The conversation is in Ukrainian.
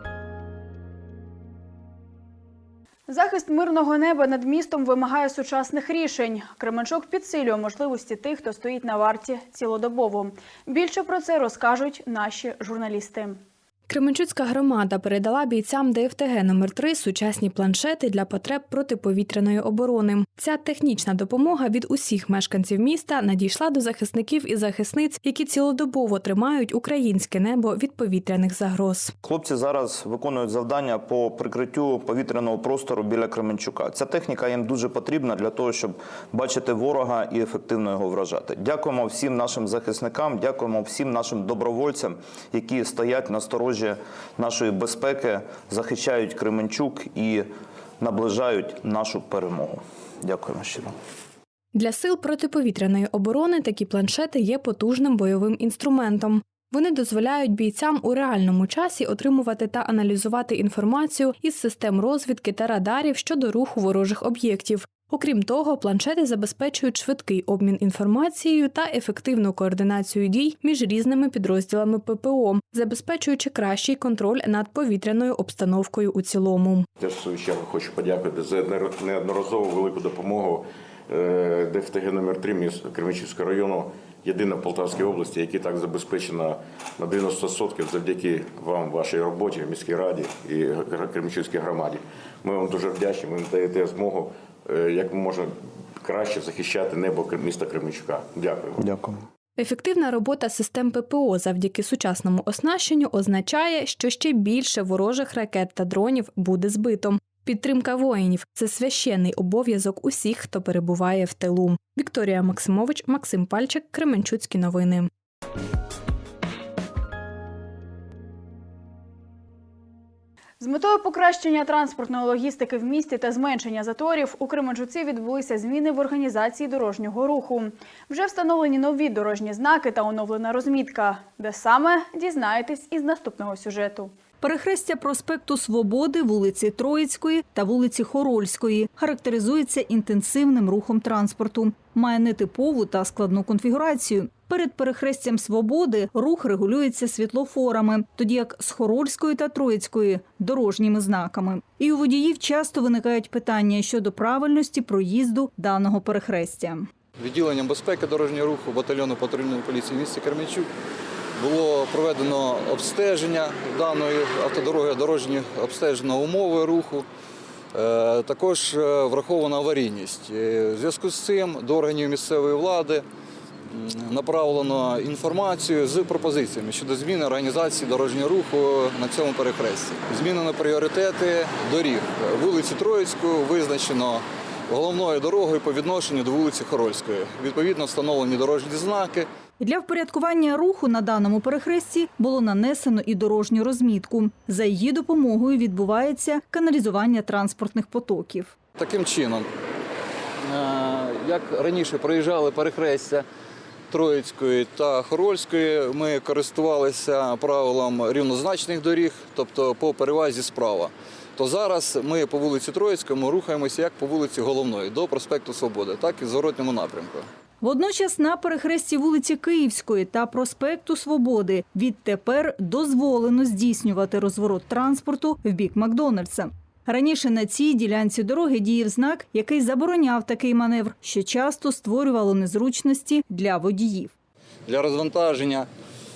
Захист мирного неба над містом вимагає сучасних рішень. Кременчук підсилює можливості тих, хто стоїть на варті цілодобово. Більше про це розкажуть наші журналісти. Кременчуцька громада передала бійцям ДФТГ номер 3 сучасні планшети для потреб протиповітряної оборони. Ця технічна допомога від усіх мешканців міста надійшла до захисників і захисниць, які цілодобово тримають українське небо від повітряних загроз. Хлопці зараз виконують завдання по прикриттю повітряного простору біля Кременчука. Ця техніка їм дуже потрібна для того, щоб бачити ворога і ефективно його вражати. Дякуємо всім нашим захисникам, дякуємо всім нашим добровольцям, які стоять на сторожі нашої безпеки, захищають Кременчук і наближають нашу перемогу. Дякуємо щиро. Для сил протиповітряної оборони такі планшети є потужним бойовим інструментом. Вони дозволяють бійцям у реальному часі отримувати та аналізувати інформацію із систем розвідки та радарів щодо руху ворожих об'єктів. Окрім того, планшети забезпечують швидкий обмін інформацією та ефективну координацію дій між різними підрозділами ППО, забезпечуючи кращий контроль над повітряною обстановкою у цілому. Теж в свою чергу хочу подякувати за неодно- неодноразову велику допомогу е, ДФТГ номер 3 міст Кременчуцького району, єдина в Полтавській області, який так забезпечена на 90% завдяки вам, вашій роботі, міській раді і Кременчуцькій громаді. Ми вам дуже вдячні. Ви даєте змогу як можна краще захищати небо міста Кременчука. Дякую. Дякую. Ефективна робота систем ППО завдяки сучасному оснащенню означає, що ще більше ворожих ракет та дронів буде збито. Підтримка воїнів це священний обов'язок усіх, хто перебуває в тилу. Вікторія Максимович, Максим Пальчик, Кременчуцькі новини. З метою покращення транспортної логістики в місті та зменшення заторів у Кременчуці відбулися зміни в організації дорожнього руху. Вже встановлені нові дорожні знаки та оновлена розмітка. Де саме дізнаєтесь із наступного сюжету. Перехрестя проспекту Свободи, вулиці Троїцької та вулиці Хорольської характеризується інтенсивним рухом транспорту. Має нетипову та складну конфігурацію. Перед перехрестям Свободи рух регулюється світлофорами, тоді як з Хорольської та Троїцької – дорожніми знаками. І у водіїв часто виникають питання щодо правильності проїзду даного перехрестя. Відділенням безпеки дорожнього руху батальйону патрульної поліції міста Кермічук було проведено обстеження даної автодороги, дорожні обстежено умови руху. Е, Також е, врахована аварійність. Е, В зв'язку з цим до органів місцевої влади направлено інформацію з пропозиціями щодо зміни організації дорожнього руху на цьому перехресті. Змінено пріоритети доріг. Вулицю Троїцьку визначено головною дорогою по відношенню до вулиці Хорольської. Відповідно, встановлені дорожні знаки. Для впорядкування руху на даному перехресті було нанесено і дорожню розмітку. За її допомогою відбувається каналізування транспортних потоків. Таким чином, е, як раніше проїжджали перехрестя Троїцької та Хорольської, ми користувалися правилом рівнозначних доріг, тобто по перевазі справа. То зараз ми по вулиці Троїцькому рухаємося як по вулиці Головної до проспекту Свободи, так і в зворотньому напрямку. Водночас на перехресті вулиці Київської та проспекту Свободи відтепер дозволено здійснювати розворот транспорту в бік Макдональдса. Раніше на цій ділянці дороги діяв знак, який забороняв такий маневр, що часто створювало незручності для водіїв. для розвантаження,